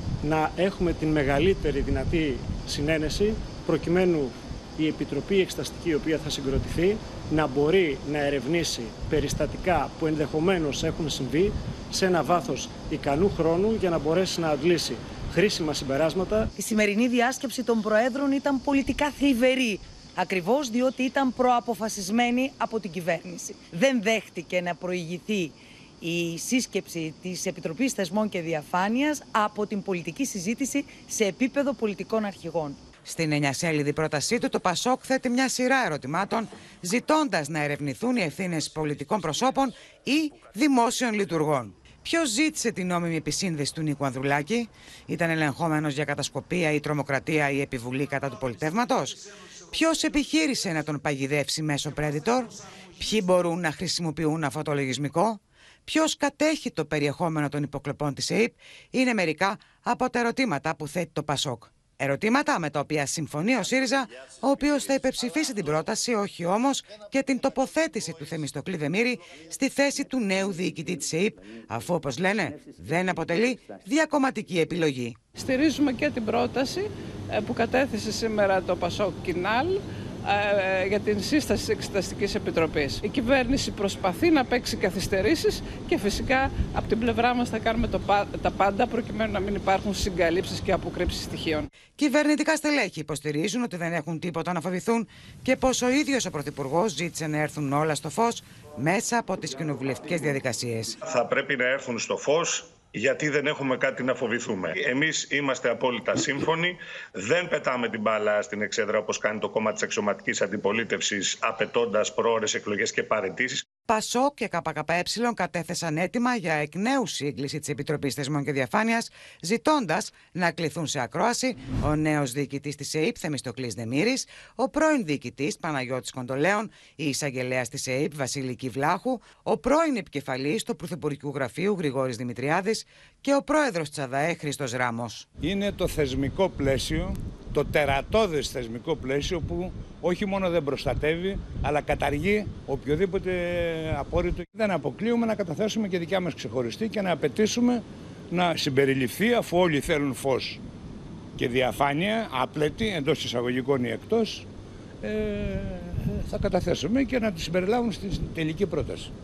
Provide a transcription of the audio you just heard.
να έχουμε την μεγαλύτερη δυνατή συνένεση προκειμένου η Επιτροπή Εξεταστική η οποία θα συγκροτηθεί να μπορεί να ερευνήσει περιστατικά που ενδεχομένως έχουν συμβεί σε ένα βάθος ικανού χρόνου για να μπορέσει να αντλήσει χρήσιμα συμπεράσματα. Η σημερινή διάσκεψη των Προέδρων ήταν πολιτικά θλιβερή. Ακριβώς διότι ήταν προαποφασισμένη από την κυβέρνηση. Δεν δέχτηκε να προηγηθεί η σύσκεψη της Επιτροπής Θεσμών και Διαφάνειας από την πολιτική συζήτηση σε επίπεδο πολιτικών αρχηγών. Στην εννιασέλιδη πρότασή του, το Πασόκ θέτει μια σειρά ερωτημάτων, ζητώντας να ερευνηθούν οι ευθύνες πολιτικών προσώπων ή δημόσιων λειτουργών. Ποιος ζήτησε την νόμιμη επισύνδεση του Νίκου Ανδρουλάκη, ήταν ελεγχόμενος για κατασκοπία ή τρομοκρατία ή επιβουλή κατά του πολιτεύματος; Ποιος επιχείρησε να τον παγιδεύσει μέσω Predator, ποιοι μπορούν να χρησιμοποιούν αυτό το λογισμικό, ποιος κατέχει το περιεχόμενο των υποκλοπών της ΕΕΠ, είναι μερικά από τα ερωτήματα που θέτει το Πασόκ. Ερωτήματα με τα οποία συμφωνεί ο ΣΥΡΙΖΑ, ο οποίος θα υπεψηφίσει την πρόταση, όχι όμως και την τοποθέτηση του Θεμιστοκλή Δεμήρη στη θέση του νέου διοικητή της ΕΕΠ, αφού όπως λένε δεν αποτελεί διακομματική επιλογή. Στηρίζουμε και την πρόταση ε, που κατέθεσε σήμερα το Πασόκ Κινάλ ε, για την σύσταση της Εξεταστικής Επιτροπής. Η κυβέρνηση προσπαθεί να παίξει καθυστερήσεις και φυσικά από την πλευρά μας θα κάνουμε το, τα πάντα προκειμένου να μην υπάρχουν συγκαλύψεις και αποκρύψεις στοιχείων. Κυβερνητικά στελέχη υποστηρίζουν ότι δεν έχουν τίποτα να φοβηθούν και πως ο ίδιος ο Πρωθυπουργός ζήτησε να έρθουν όλα στο φως μέσα από τις κοινοβουλευτικές διαδικασίες. Θα πρέπει να έρθουν στο φως γιατί δεν έχουμε κάτι να φοβηθούμε. Εμείς είμαστε απόλυτα σύμφωνοι. Δεν πετάμε την μπάλα στην εξέδρα όπως κάνει το κόμμα της αξιωματικής αντιπολίτευσης απαιτώντας προώρες εκλογές και παρετήσεις. Πασό και ΚΚΕ κατέθεσαν έτοιμα για εκ νέου σύγκληση της Επιτροπής Θεσμών και Διαφάνειας, ζητώντας να κληθούν σε ακρόαση ο νέος διοικητής της ΕΕΠ Θεμιστοκλής Δεμήρης, ο πρώην διοικητής Παναγιώτης Κοντολέων, η εισαγγελέας της ΕΕΠ Βασιλική Βλάχου, ο πρώην επικεφαλής του Πρωθυπουργικού Γραφείου Γρηγόρης Δημητριάδης και ο πρόεδρος της ΑΔΑΕ Χρήστος Ράμος. Είναι το θεσμικό πλαίσιο το τερατώδες θεσμικό πλαίσιο που όχι μόνο δεν προστατεύει, αλλά καταργεί οποιοδήποτε απόρριτο. Δεν αποκλείουμε να καταθέσουμε και δικιά μας ξεχωριστή και να απαιτήσουμε να συμπεριληφθεί αφού όλοι θέλουν φως και διαφάνεια, άπλετη, εντός εισαγωγικών ή εκτός, ε, θα καταθέσουμε και να τη συμπεριλάβουν στην τελική πρόταση.